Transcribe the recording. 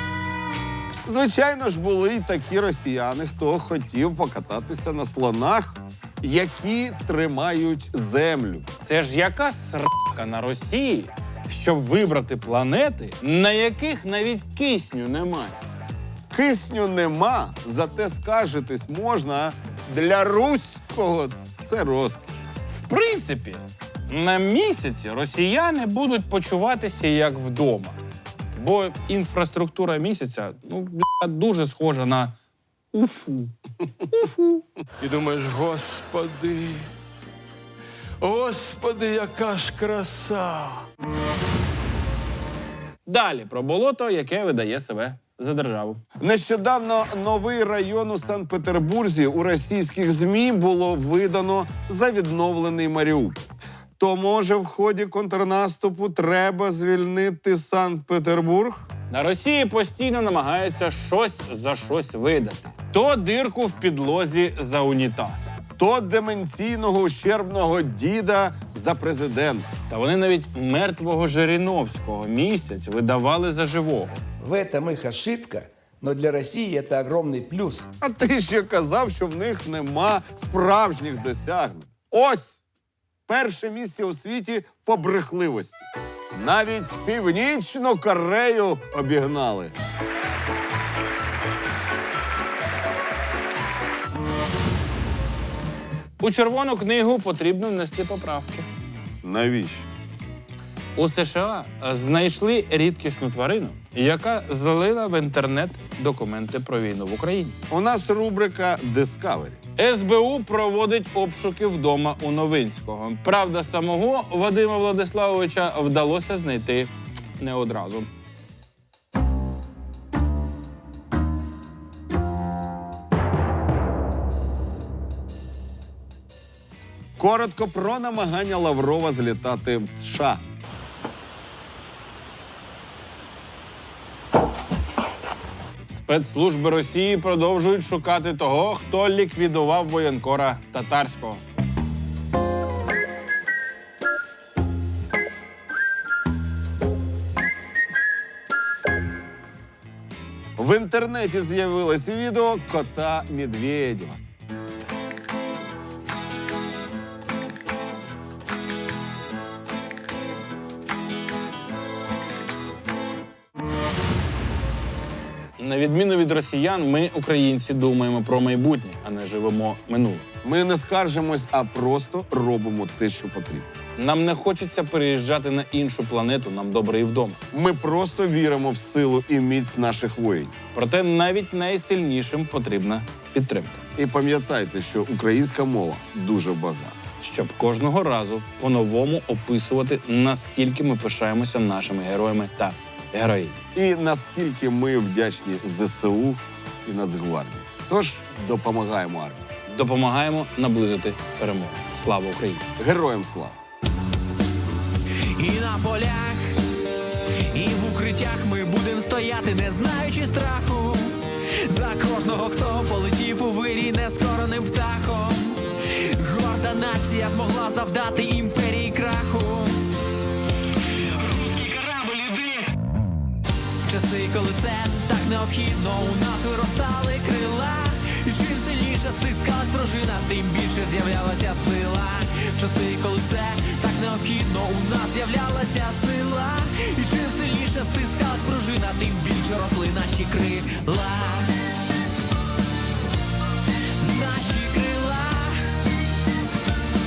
Звичайно ж, були й такі росіяни, хто хотів покататися на слонах, які тримають землю. Це ж яка срака на Росії, щоб вибрати планети, на яких навіть кисню немає. Кисню нема, зате скаржитись можна. а Для руського це розкіш. В принципі, на місяці росіяни будуть почуватися як вдома. Бо інфраструктура місяця ну, бля, дуже схожа на Уфу. І думаєш, господи, господи, яка ж краса. Далі про болото, яке видає себе за державу. Нещодавно новий район у Санкт-Петербурзі у російських ЗМІ було видано за відновлений Маріуполь. То може в ході контрнаступу треба звільнити Санкт-Петербург? На Росії постійно намагаються щось за щось видати. То дирку в підлозі за унітаз то деменційного ущербного діда за президент. Та вони навіть мертвого Жириновського місяць видавали за живого. В этом их ошибка, но для Росії це огромний плюс. А ти ще казав, що в них нема справжніх досягнень. Ось перше місце у світі по брехливості. Навіть північну Корею обігнали. У червону книгу потрібно внести поправки. Навіщо? У США знайшли рідкісну тварину, яка залила в інтернет документи про війну в Україні. У нас рубрика Discovery. СБУ проводить обшуки вдома у Новинського. Правда, самого Вадима Владиславовича вдалося знайти не одразу. Коротко про намагання Лаврова злітати в США. Спецслужби Росії продовжують шукати того, хто ліквідував воєнкора татарського. В інтернеті з'явилось відео кота Медведєва. На відміну від росіян, ми, українці, думаємо про майбутнє, а не живемо минуле. Ми не скаржимось, а просто робимо те, що потрібно. Нам не хочеться переїжджати на іншу планету, нам добре і вдома. Ми просто віримо в силу і міць наших воїнів. Проте навіть найсильнішим потрібна підтримка, І пам'ятайте, що українська мова дуже багата. щоб кожного разу по-новому описувати, наскільки ми пишаємося нашими героями та героїнями. І наскільки ми вдячні ЗСУ і Нацгвардії. Тож допомагаємо армії. Допомагаємо наблизити перемогу. Слава Україні! Героям слава! І на полях, і в укриттях ми будемо стояти, не знаючи страху. За кожного, хто полетів у вирій нескороним птахом. Горда нація змогла завдати імперії коли це так необхідно, у нас виростали крила. І чим сильніше стискалась пружина, тим більше з'являлася сила. Часи, коли це так необхідно, у нас з'являлася сила. І чим сильніше стискалась пружина, тим більше росли наші крила. Наші крила.